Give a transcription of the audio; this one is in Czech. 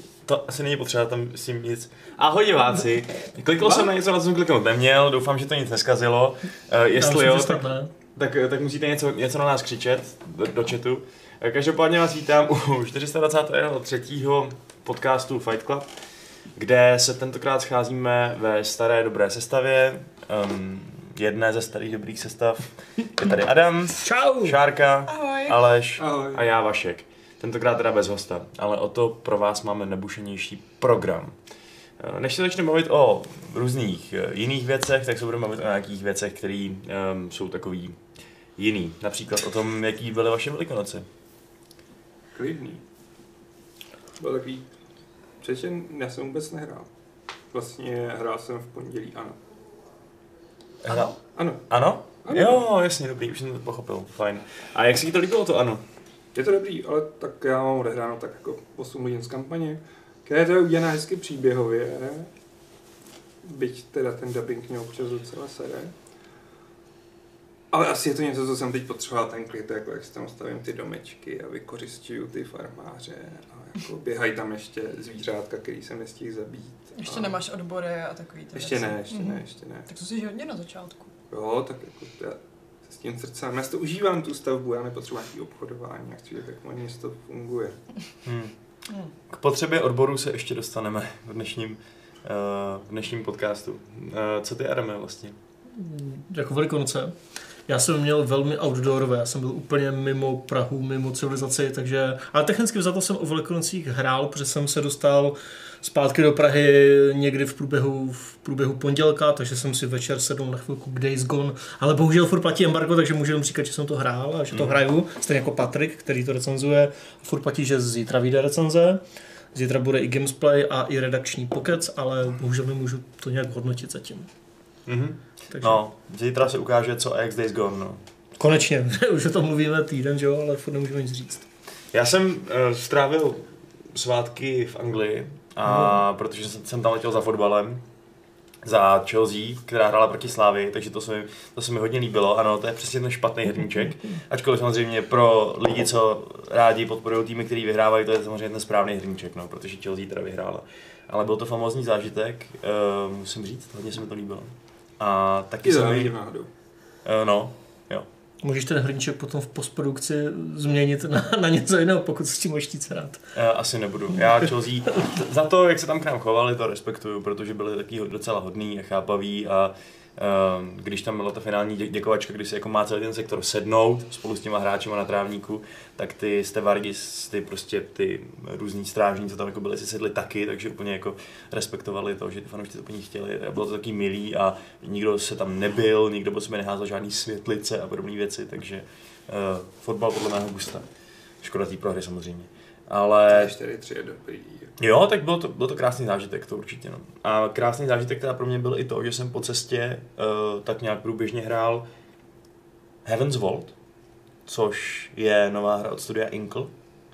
To asi není potřeba tam s tím nic. Ahoj diváci, klikl jsem na něco, na co jsem kliknout neměl, doufám, že to nic neskazilo. Eh, Jestli jo, tak, tak, eh, tak musíte něco, něco na nás křičet do, do chatu. Eh, Každopádně vás vítám u 423. podcastu Fight Club, kde se tentokrát scházíme ve staré dobré sestavě, um, jedné ze starých dobrých sestav. Je tady Adam, Čau! Šárka, Ahoj. Aleš Ahoj. a já Vašek. Tentokrát teda bez hosta, ale o to pro vás máme nebušenější program. Eh, Než se začneme mluvit o různých eh, jiných věcech, tak se budeme mluvit o nějakých věcech, které um, jsou takový jiný. Například o tom, jaký byly vaše velikonoce. Klidný. Byl takový... Přečen, já jsem vůbec nehrál. Vlastně hrál jsem v pondělí, ano. Ano? Ano, Ano? Ano. Jo, jasně, dobrý, už jsem to pochopil, fajn. A jak se ti to líbilo to ano? je to dobrý, ale tak já mám odehráno tak jako 8 hodin z kampaně, která je teda udělaná hezky příběhově, byť teda ten dubbing mě občas docela sere. Ale asi je to něco, co jsem teď potřeboval ten klid, jako jak si tam stavím ty domečky a vykořišťuju ty farmáře a jako běhají tam ještě zvířátka, který jsem nestihl zabít. Ještě a... nemáš odbory a takový ty Ještě věci. ne, ještě Mhm. ne, ještě ne. Tak to jsi hodně na začátku. Jo, tak jako já se s tím srdcem. Já si to užívám, tu stavbu, já nepotřebuji nějaký obchodování, já chci vědět, jak moje město funguje. Hmm. Hmm. K potřebě odboru se ještě dostaneme v dnešním, uh, v dnešním podcastu. Uh, co ty, Adame, vlastně? Jako velikonoce. Já jsem měl velmi outdoorové, já jsem byl úplně mimo Prahu, mimo civilizaci, takže... Ale technicky za to jsem o velikonocích hrál, protože jsem se dostal zpátky do Prahy někdy v průběhu, v průběhu pondělka, takže jsem si večer sedl na chvilku k Days Gone, ale bohužel furt platí embargo, takže můžu jenom říkat, že jsem to hrál a že to Mhm. hraju, stejně jako Patrik, který to recenzuje, furt platí, že zítra vyjde recenze. Zítra bude i gamesplay a i redakční pokec, ale bohužel nemůžu to nějak hodnotit zatím. Mm-hmm. Takže... No, zítra se ukáže, co a jak z Days Gone, no. Konečně, už o tom mluvíme týden, že jo, ale furt nemůžeme nic říct. Já jsem uh, strávil svátky v Anglii, a protože jsem, jsem tam letěl za fotbalem, za Chelsea, která hrála proti Slávy, takže to se, mi, to se mi hodně líbilo. Ano, to je přesně ten špatný hrníček. Ačkoliv samozřejmě pro lidi, co rádi podporují týmy, který vyhrávají, to je samozřejmě ten správný hrníček, no, protože Chelsea teda vyhrála. Ale byl to famózní zážitek, uh, musím říct, hodně se mi to líbilo. A taky Taky jsem... závidím Uh, náhodou. no, Můžeš ten hrníček potom v postprodukci změnit na, na něco jiného, pokud s tím ještě rád. Eh, Asi nebudu. Já Chelsea, za to, jak se tam k nám chovali, to respektuju, protože byli taky ho- docela hodný a chápaví a ehm, když tam byla ta finální dě- děkovačka, kdy si jako má celý ten sektor sednout spolu s těma hráčima na trávníku, tak ty stevardi, ty prostě ty různí strážní, co tam jako byli, si sedli taky, takže úplně jako respektovali to, že ty fanoušci to po nich chtěli. A Bylo to taky milý a nikdo se tam nebyl, nikdo po sobě neházel žádný světlice a podobné věci, takže eh, fotbal podle mého gusta. Škoda té prohry samozřejmě. Ale 4-3 E, je dobrý. Jo, tak byl to, byl to krásný zážitek, to určitě. No. A krásný zážitek teda pro mě byl i to, že jsem po cestě uh, tak nějak průběžně hrál Heaven's Vault, což je nová hra od studia Inkl,